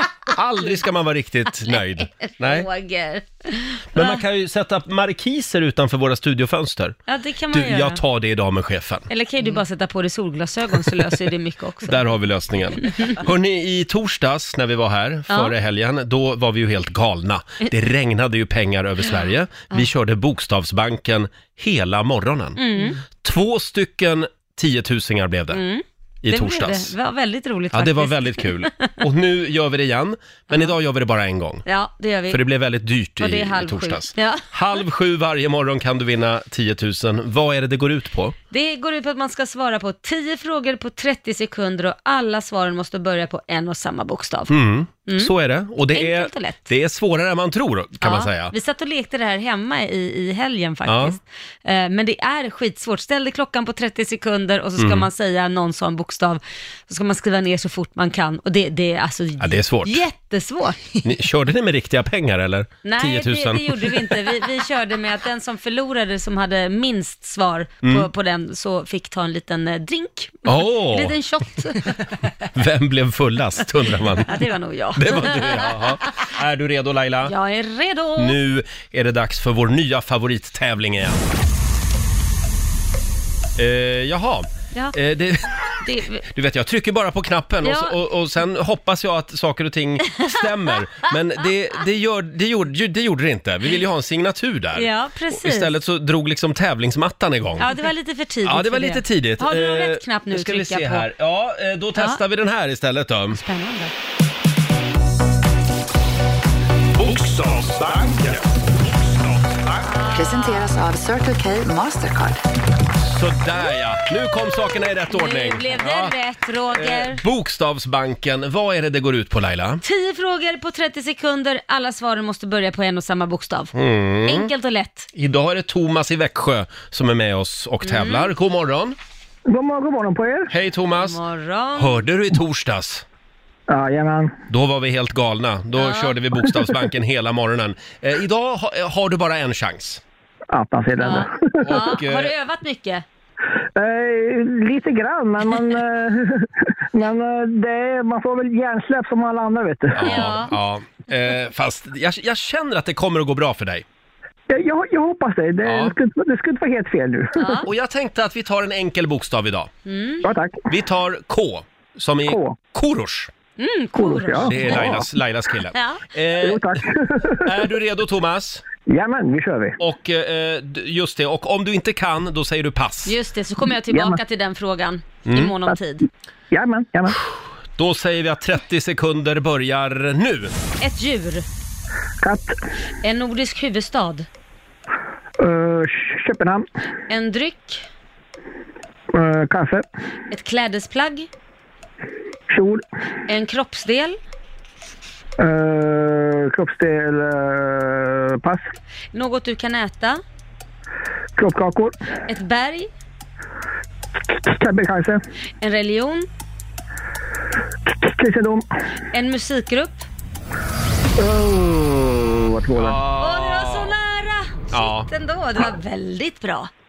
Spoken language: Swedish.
Aldrig ska man vara riktigt nöjd. Nej. Roger. Men man kan ju sätta upp markiser utanför våra studiofönster. Ja, det kan man Du, göra. jag tar det idag med chefen. Eller kan ju du bara sätta på dig solglasögon så löser det mycket också. Där har vi lösningen. Hörrni, i torsdags när vi var här Ja. före helgen, då var vi ju helt galna. Det regnade ju pengar över Sverige. Vi körde Bokstavsbanken hela morgonen. Mm. Två stycken tiotusingar blev det i det torsdags. Blev det. det var väldigt roligt Ja, faktiskt. det var väldigt kul. Och nu gör vi det igen, men idag gör vi det bara en gång. Ja, det gör vi. För det blev väldigt dyrt i, Och det är i halv sju. torsdags. Ja. Halv sju varje morgon kan du vinna 10 000. Vad är det det går ut på? Det går ut på att man ska svara på 10 frågor på 30 sekunder och alla svaren måste börja på en och samma bokstav. Mm, Så är det. Och det är, Enkelt och lätt. det är svårare än man tror, kan man säga. Vi satt och lekte det här hemma i, i helgen faktiskt. Eh, Men det är skitsvårt. Ställ dig klockan på 30 sekunder och så ska Mm. man säga någon sån bokstav. Så ska man skriva ner så fort man kan. Och det, det är alltså det är svårt. jättesvårt. Ni, körde ni med riktiga pengar eller? Nej, 10 000? det, det gjorde vi inte. Vi, vi körde med att den som förlorade, som hade minst svar på, på den, så fick ta en liten eh, drink. Mm. Åh, En liten shot. vem blev fullast undrar man. ja, det var nog jag. Det var du, jaha. Är du redo Laila? Jag är redo. Nu är det dags för vår nya favorittävling igen. Eh, jaha. Ja. Eh, det, Det, du vet, jag trycker bara på knappen och, Ja. så- och, och sen hoppas jag att saker och ting stämmer. Men det, det, gör, det, gjorde, det gjorde det inte. Vi vill ju ha en signatur där. Ja, precis. Och Istället så drog liksom tävlingsmattan igång. ja, det var lite för tidigt. Ja, det var för lite tidigt. Har du någon Eh, rätt knapp nu att ska vi trycka se på? här. Ja, eh, då testar vi den här istället då. Spännande. Bokstavsbanken. Presenteras av Circle K Mastercard. Sådär ja, nu kom sakerna i rätt ordning. Nu blev det Ja. rätt, Roger. Eh, Bokstavsbanken, vad är det det går ut på Laila? Tio frågor på 30 sekunder. Alla svaren måste börja på en och samma bokstav. Mm. Enkelt och lätt. Idag är det Thomas i Växjö som är med oss och tävlar. God morgon! God morgon, god morgon på er. Hej Thomas! Morgon. Hörde du i torsdags? Jajamän. Då var vi helt galna. Då körde vi Bokstavsbanken hela morgonen. Eh, idag ha, eh, har du bara en chans. Attans elände. Ja, Och, eh, har du övat mycket? Eh, lite grann, men, man, eh, men eh, det är, man får väl hjärnsläpp som alla andra vet du. Ja. ja. Eh, fast jag, jag känner att det kommer att gå bra för dig. Jag, jag, jag hoppas det. Det, Ja. det, skulle, inte- det skulle inte vara helt fel nu. Ja, Och jag tänkte att vi tar en enkel bokstav idag. tack. Vi tar K, som i K. Korosh. Korosh, ja. Det är Lailas, Lailas kille. Mm, Ja. Eh, Jo, tack. är du redo Thomas? Jajamän, nu kör vi. Och eh, d- just det, och om du inte kan, då säger du pass. Just det, så kommer jag tillbaka Jajamän. till den frågan. Mm. i mån om tid. Jajamän, jajamän. Då säger vi att 30 sekunder börjar nu. Ett djur, Katt. en nordisk huvudstad, Uh, Köpenhamn. en dryck, Eh, kaffe. ett klädesplagg, Kjol. en kroppsdel, Uh, kroppsdel. eh, pass. något du kan äta, Kroppkakor. ett berg, Kebnekaise. en religion, Kristendom. en musikgrupp. Oh, vart går den? Ah. Åh, du var så nära! Shit Ja. ändå, det var väldigt bra.